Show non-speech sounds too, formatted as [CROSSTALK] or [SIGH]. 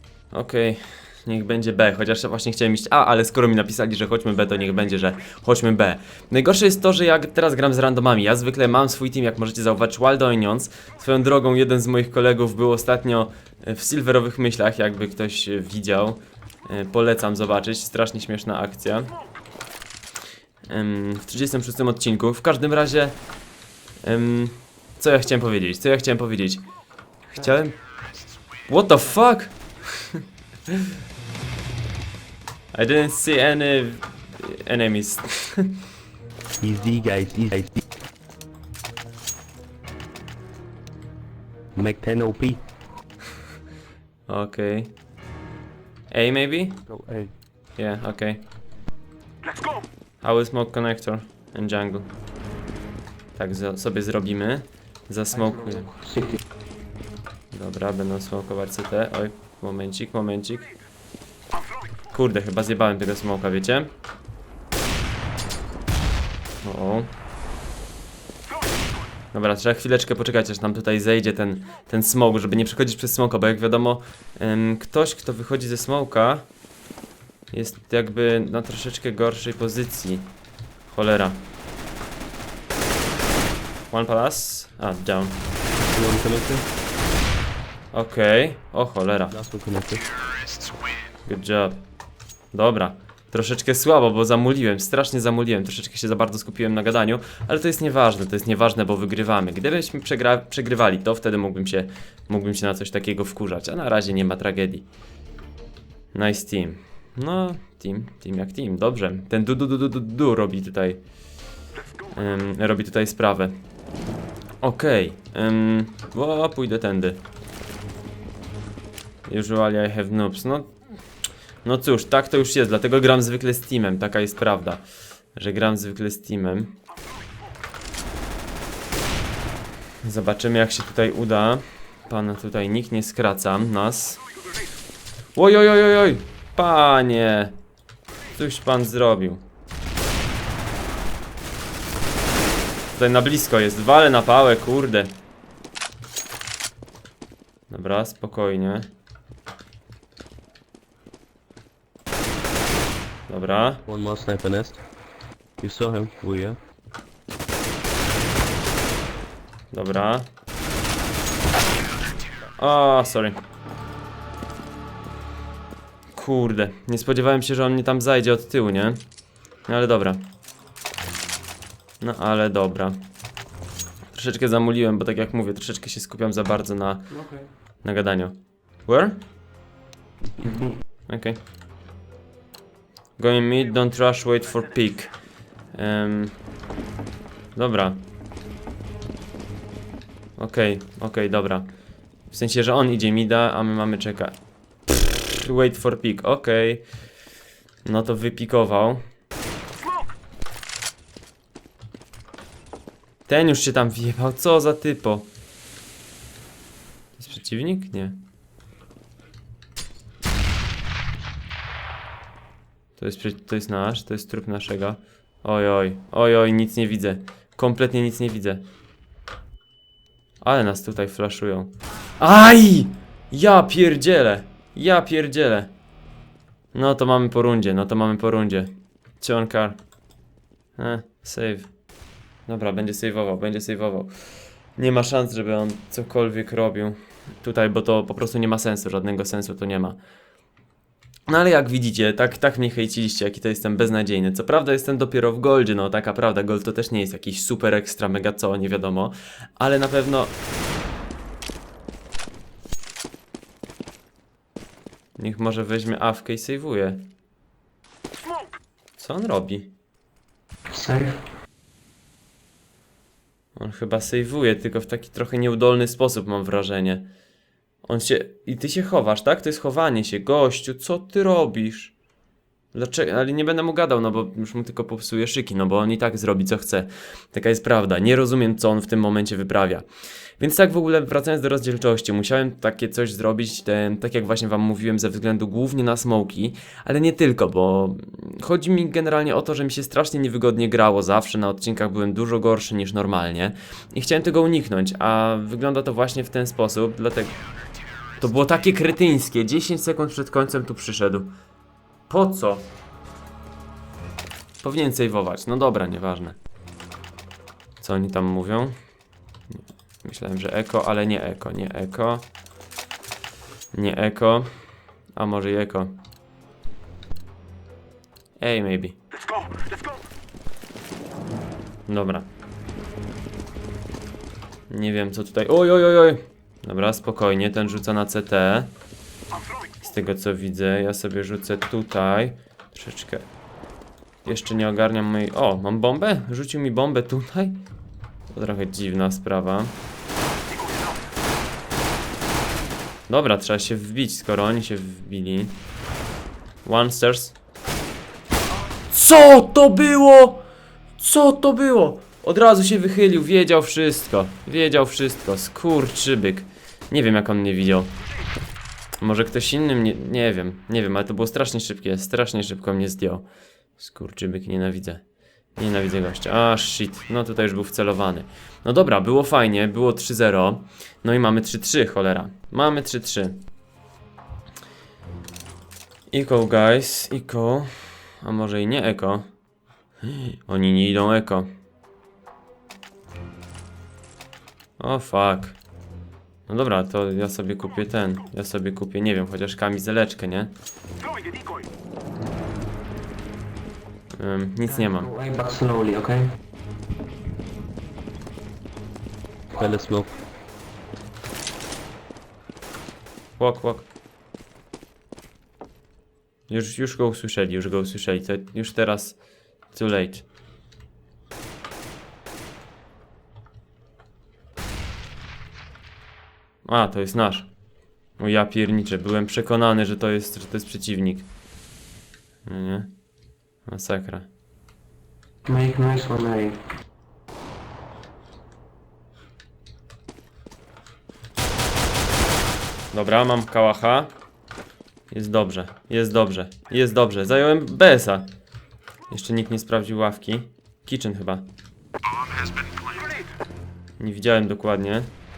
Okej, niech będzie B, chociaż właśnie chciałem iść A, ale skoro mi napisali, że chodźmy B, to niech będzie, że chodźmy B. Najgorsze jest to, że ja teraz gram z randomami. Ja zwykle mam swój team, jak możecie zauważyć, Wild Onions. Swoją drogą, jeden z moich kolegów był ostatnio w Silverowych Myślach, jakby ktoś widział. E, Polecam zobaczyć, strasznie śmieszna akcja. W 36 odcinku. W każdym razie. Co ja chciałem powiedzieć? Co ja chciałem powiedzieć? Chciałem. What the fuck? [LAUGHS] I didn't see any enemies. [LAUGHS] He's the guy, he's the guy. Make 10 OP. Okay. A maybe? Go A. Yeah, okay. Let's go! I will smoke connector and jungle. Tak zo- sobie zrobimy. Zasmokuję. City. Dobra, będą smokować CT. Oj, momencik, momencik. Kurde, chyba zjebałem tego smoka, wiecie? O. o. Dobra, trzeba chwileczkę poczekać, aż nam tutaj zejdzie ten, ten smok, żeby nie przechodzić przez smoka, bo jak wiadomo, em, ktoś, kto wychodzi ze smoka, jest jakby na troszeczkę gorszej pozycji. Cholera. One palas? A, down. Want connector? Okej. O cholera. Last one. Good job. Dobra. Troszeczkę słabo, bo zamuliłem, strasznie zamuliłem, troszeczkę się za bardzo skupiłem na gadaniu, ale to jest nieważne, to jest nieważne, bo wygrywamy. Gdybyśmy przegrywali, to wtedy mógłbym się, mógłbym się na coś takiego wkurzać, a na razie nie ma tragedii. Nice team. No, team, team jak team, dobrze. Ten du du du du du, du robi tutaj, em, robi tutaj sprawę. Okej, okay. o, pójdę tędy. Usually I have noobs, no no cóż, tak to już jest, dlatego gram zwykle z teamem, taka jest prawda. Że gram zwykle z teamem. Zobaczymy jak się tutaj uda. Pana tutaj nikt nie skraca nas. Oj, oj, oj, oj. Panie. Coś pan zrobił. tutaj na blisko jest. Wale na pałę, kurde. Dobra, spokojnie. Dobra. One more sniper nest. You saw him, yeah. Dobra. O, sorry. Kurde, nie spodziewałem się, że on mnie tam zajdzie od tyłu, nie? No ale dobra. No ale dobra. Troszeczkę zamuliłem, bo tak jak mówię, troszeczkę się skupiam za bardzo na, Okay. na gadaniu. Where? [LAUGHS] B. Okay. Going mid, don't rush, wait for peak. Em, dobra. Okej, okej, dobra. W sensie, że on idzie mida, a my mamy czekać. Wait for peak, okej. No to wypikował. Ten już się tam wjebał, co za typo. To jest przeciwnik? Nie. To jest, to jest nasz, to jest trup naszego. Oj, oj, oj, oj, nic nie widzę. Kompletnie nic nie widzę. Ale nas tutaj flaszują. Aj! Ja pierdzielę! Ja pierdzielę! No to mamy po rundzie, no to mamy po rundzie. Cion. E, save. Dobra, będzie saveował, będzie saveował. Nie ma szans, żeby on cokolwiek robił tutaj, bo to po prostu nie ma sensu, żadnego sensu to nie ma. No ale jak widzicie, tak, tak mnie hejciliście, jaki to jestem beznadziejny. Co prawda jestem dopiero w Goldzie, no taka prawda, Gold to też nie jest jakiś super ekstra mega co, nie wiadomo. Ale na pewno... Niech może weźmie awkę i sejwuje. Co on robi? Safe. On chyba sejwuje, tylko w taki trochę nieudolny sposób mam wrażenie. On się... I ty się chowasz, tak? To jest chowanie się. Gościu, co ty robisz? Dlaczego? Ale nie będę mu gadał, no bo już mu tylko popsuje szyki, no bo on i tak zrobi co chce. Taka jest prawda. Nie rozumiem, co on w tym momencie wyprawia. Więc tak w ogóle wracając do rozdzielczości, musiałem takie coś zrobić, tak jak właśnie wam mówiłem, ze względu głównie na smoki, ale nie tylko, bo chodzi mi generalnie o to, że mi się strasznie niewygodnie grało zawsze, na odcinkach byłem dużo gorszy niż normalnie i chciałem tego uniknąć, a wygląda to właśnie w ten sposób, dlatego... To było takie kretyńskie, 10 sekund przed końcem tu przyszedł. Po co? Powinien saveować, no dobra, nieważne. Co oni tam mówią? Nie. Myślałem, że eko, ale nie eko, nie eko. Nie eko. A może i eko. Ej, maybe. Dobra. Nie wiem co tutaj. Oj, oj, oj, oj. Dobra, spokojnie, ten rzuca na CT. Z tego co widzę, ja sobie rzucę tutaj. Troszeczkę. Jeszcze nie ogarniam mojej. O, mam bombę? Rzucił mi bombę tutaj? To trochę dziwna sprawa. Dobra, trzeba się wbić, skoro oni się wbili. One stairs. Co to było? Co to było? Od razu się wychylił, wiedział wszystko. Wiedział wszystko, skurczybyk. Nie wiem jak on mnie widział. Może ktoś inny mnie, nie wiem, nie wiem, ale to było strasznie szybkie, strasznie szybko mnie zdjął. Skurczybyk, nienawidzę. Nienawidzę gościa. A, shit. No tutaj już był wcelowany. No dobra, było fajnie, było 3-0. No i mamy 3-3, cholera. Mamy 3-3. Eco, guys, eco. A może i nie eco. Oni nie idą eko. O fuck. No dobra, to ja sobie kupię ten. Ja sobie kupię, nie wiem, chociaż kamizeleczkę, nie? Ym, nic nie mam. Way back slowly, okay? Pele smoke. Łok, łok. Już, już go usłyszeli, już go usłyszeli. To już teraz too late. A, to jest nasz. O ja pierniczę, byłem przekonany, że to jest, że to jest przeciwnik. No nie? Masakra. Make noise when I... Dobra, mam kałacha. Jest dobrze, jest dobrze, jest dobrze. Zająłem BS-a. Jeszcze nikt nie sprawdził ławki. Kitchen chyba. Nie widziałem dokładnie.